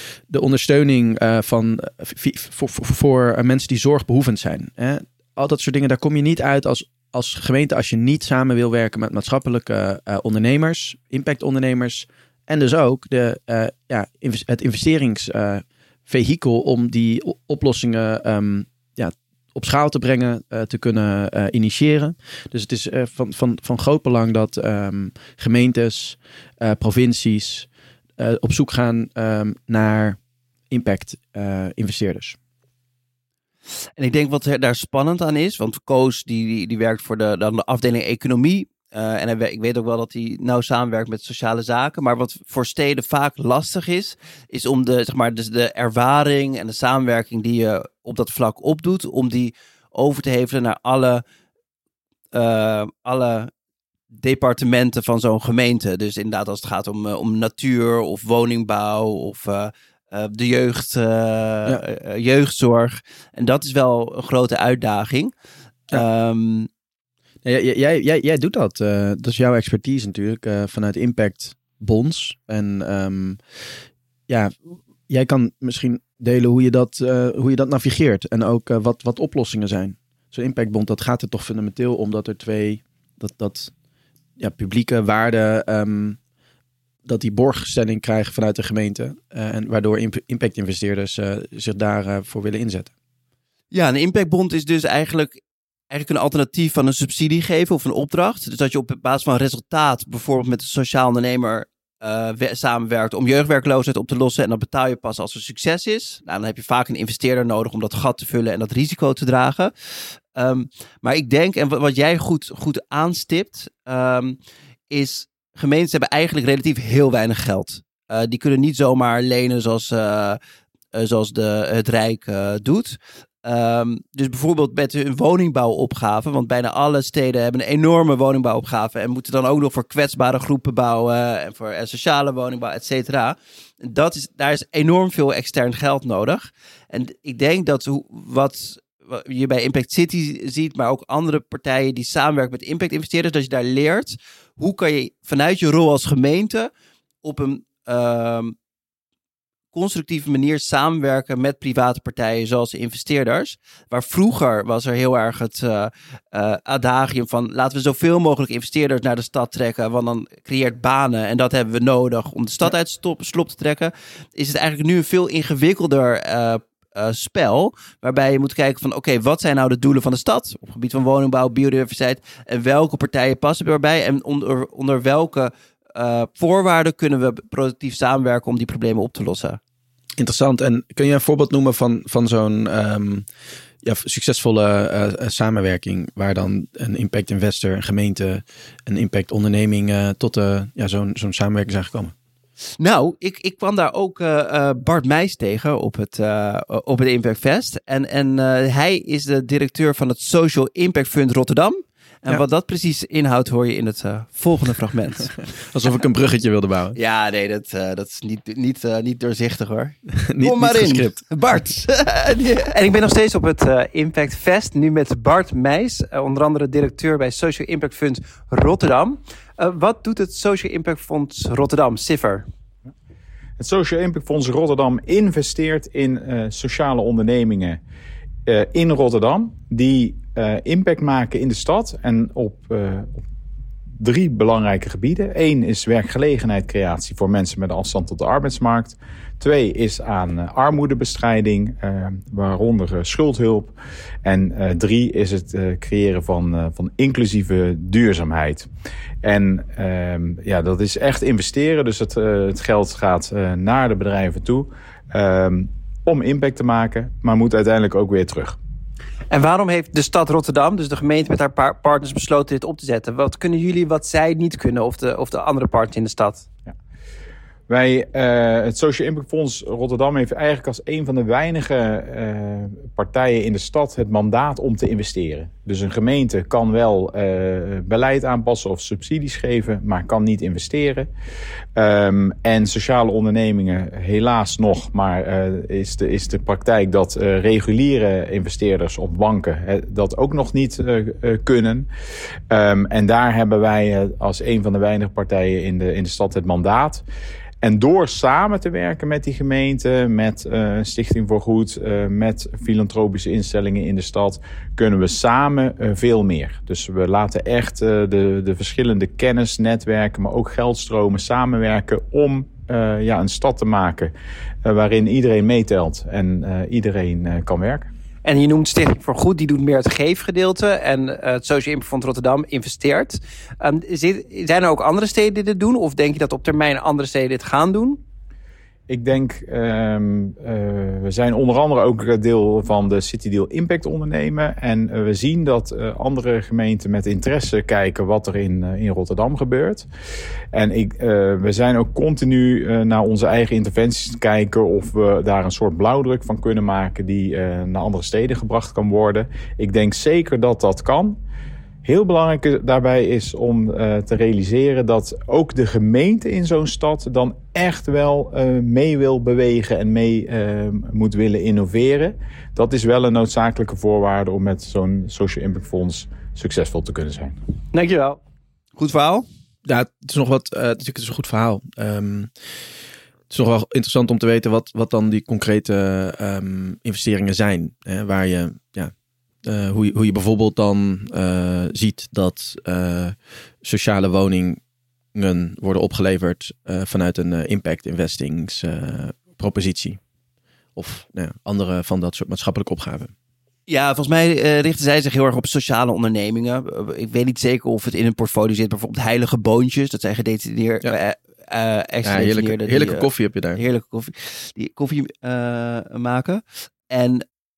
de ondersteuning van, voor, voor, voor, mensen die zorgbehoevend zijn. Al dat soort dingen, daar kom je niet uit als, als gemeente als je niet samen wil werken met maatschappelijke uh, ondernemers, impactondernemers. En dus ook de, uh, ja, het investeringsvehikel uh, om die oplossingen um, ja, op schaal te brengen, te kunnen initiëren. Dus het is van, van, van groot belang dat um, gemeentes, provincies op zoek gaan um, naar impact investeerders. En ik denk wat daar spannend aan is, want Koos die, die, werkt voor de, dan de afdeling economie. Uh, en ik weet ook wel dat hij nauw samenwerkt met sociale zaken. Maar wat voor steden vaak lastig is, is om de, zeg maar, dus de ervaring en de samenwerking die je op dat vlak opdoet, om die over te hevelen naar alle, uh, alle departementen van zo'n gemeente. Dus inderdaad, als het gaat om, uh, om natuur of woningbouw of de jeugd, uh, ja. jeugdzorg. En dat is wel een grote uitdaging. Ja. Um, ja, jij, jij, jij doet dat. dat is jouw expertise natuurlijk vanuit Impact Bonds. En um, ja, jij kan misschien delen hoe je dat, hoe je dat navigeert. En ook wat, wat oplossingen zijn. Zo'n impactbond, dat gaat er toch fundamenteel om dat er twee, dat, dat ja, publieke waarden um, dat die borgstelling krijgen vanuit de gemeente. Uh, en waardoor impact-investeerders uh, zich daarvoor uh, willen inzetten. Ja, een impactbond is dus eigenlijk, eigenlijk een alternatief van een subsidie geven of een opdracht. Dus dat je op basis van resultaat bijvoorbeeld met een sociaal ondernemer samenwerkt om jeugdwerkloosheid op te lossen. En dat betaal je pas als er succes is. Nou, dan heb je vaak een investeerder nodig om dat gat te vullen en dat risico te dragen. Um, maar ik denk, en wat jij goed, goed aanstipt, um, is gemeentes hebben eigenlijk relatief heel weinig geld. Uh, die kunnen niet zomaar lenen zoals, uh, zoals de, het Rijk doet. Um, dus bijvoorbeeld met hun woningbouwopgave, want bijna alle steden hebben een enorme woningbouwopgave en moeten dan ook nog voor kwetsbare groepen bouwen en voor sociale woningbouw, et cetera. Dat is, daar is enorm veel extern geld nodig. En ik denk dat wat je bij Impact City ziet, maar ook andere partijen die samenwerken met impact investeerders, dat je daar leert hoe kan je vanuit je rol als gemeente op een um, constructieve manier samenwerken met private partijen zoals investeerders. Waar vroeger was er heel erg het uh, uh, adagium van laten we zoveel mogelijk investeerders naar de stad trekken, want dan creëert banen en dat hebben we nodig om de stad uit slop te trekken. Is het eigenlijk nu een veel ingewikkelder uh, spel. Waarbij je moet kijken van oké, wat zijn nou de doelen van de stad? Op het gebied van woningbouw, biodiversiteit. En welke partijen passen erbij? En onder, onder welke uh, voorwaarden kunnen we productief samenwerken om die problemen op te lossen? Interessant. En kun je een voorbeeld noemen van, van zo'n um, ja, succesvolle uh, samenwerking waar dan een impact investor, een gemeente, een impact onderneming tot ja, zo'n zo'n samenwerking zijn gekomen? Nou, ik, ik kwam daar ook Bart Meijs tegen op het, op het Impact Fest. En, en hij is de directeur van het Social Impact Fund Rotterdam. En wat dat precies inhoudt, hoor je in het uh, volgende fragment. Alsof ik een bruggetje wilde bouwen. Ja, nee, dat, uh, dat is niet, niet, uh, niet doorzichtig hoor. niet, Kom maar niet in. Bart. en ik ben nog steeds op het Impact Fest, nu met Bart Meijs, onder andere directeur bij Social Impact Fund Rotterdam. wat doet het Social Impact Fonds Rotterdam, Ciffer? Het Social Impact Fonds Rotterdam investeert in sociale ondernemingen in Rotterdam die uh, impact maken in de stad en op, op drie belangrijke gebieden. Eén is werkgelegenheidcreatie voor mensen met afstand tot de arbeidsmarkt. Twee is aan armoedebestrijding, waaronder schuldhulp. En drie is het creëren van, van inclusieve duurzaamheid. En ehm, ja, dat is echt investeren. Dus het, het geld gaat naar de bedrijven toe ehm, om impact te maken, maar moet uiteindelijk ook weer terug. En waarom heeft de stad Rotterdam, dus de gemeente met haar partners, besloten dit op te zetten? Wat kunnen jullie wat zij niet kunnen, of de, of de andere partners in de stad? Wij, uh, het Social Impact Fonds Rotterdam heeft eigenlijk als een van de weinige uh, partijen in de stad het mandaat om te investeren. Dus een gemeente kan wel uh, beleid aanpassen of subsidies geven, maar kan niet investeren. Um, en sociale ondernemingen helaas nog, maar is, de, is de praktijk dat reguliere investeerders op banken dat ook nog niet kunnen. Um, en daar hebben wij als een van de weinige partijen in de, in de stad het mandaat. En door samen te werken met die gemeente, met uh, Stichting voor Goed, uh, met filantropische instellingen in de stad, kunnen we samen uh, veel meer. Dus we laten echt de, de verschillende kennisnetwerken, maar ook geldstromen samenwerken om ja, een stad te maken waarin iedereen meetelt en iedereen kan werken. En je noemt Stichting voor Goed, die doet meer het geefgedeelte. En uh, het Social Impact Rotterdam investeert. Zit, zijn er ook andere steden die dit doen? Of denk je dat op termijn andere steden dit gaan doen? Ik denk, um, uh, we zijn onder andere ook deel van de City Deal Impact ondernemen. En uh, we zien dat uh, andere gemeenten met interesse kijken wat er in, in Rotterdam gebeurt. En ik, we zijn ook continu naar onze eigen interventies kijken of we daar een soort blauwdruk van kunnen maken die naar andere steden gebracht kan worden. Ik denk zeker dat dat kan. Heel belangrijk daarbij is om uh, te realiseren dat ook de gemeente in zo'n stad dan echt wel uh, mee wil bewegen en mee uh, moet willen innoveren. Dat is wel een noodzakelijke voorwaarde om met zo'n Social Impact Fonds succesvol te kunnen zijn. Dankjewel. Goed verhaal? Ja, het is nog wat. het is een goed verhaal. Um, het is nog wel interessant om te weten wat, wat dan die concrete um, investeringen zijn. Hè, waar je ja, uh, hoe, je, hoe je bijvoorbeeld dan uh, ziet dat uh, sociale woningen worden opgeleverd vanuit een impact investingspropositie. of nou ja, andere van dat soort maatschappelijke opgaven. Ja, volgens mij eh, richten zij zich heel erg op sociale ondernemingen. Eh, ik weet niet zeker of het in een portfolio zit. Bijvoorbeeld heilige boontjes. Dat zijn gedetineerd. Ja. eh, eh, Ja, heerlijke, die, heerlijke eh, koffie heb je daar. heerlijke koffie, die koffie eh, maken. En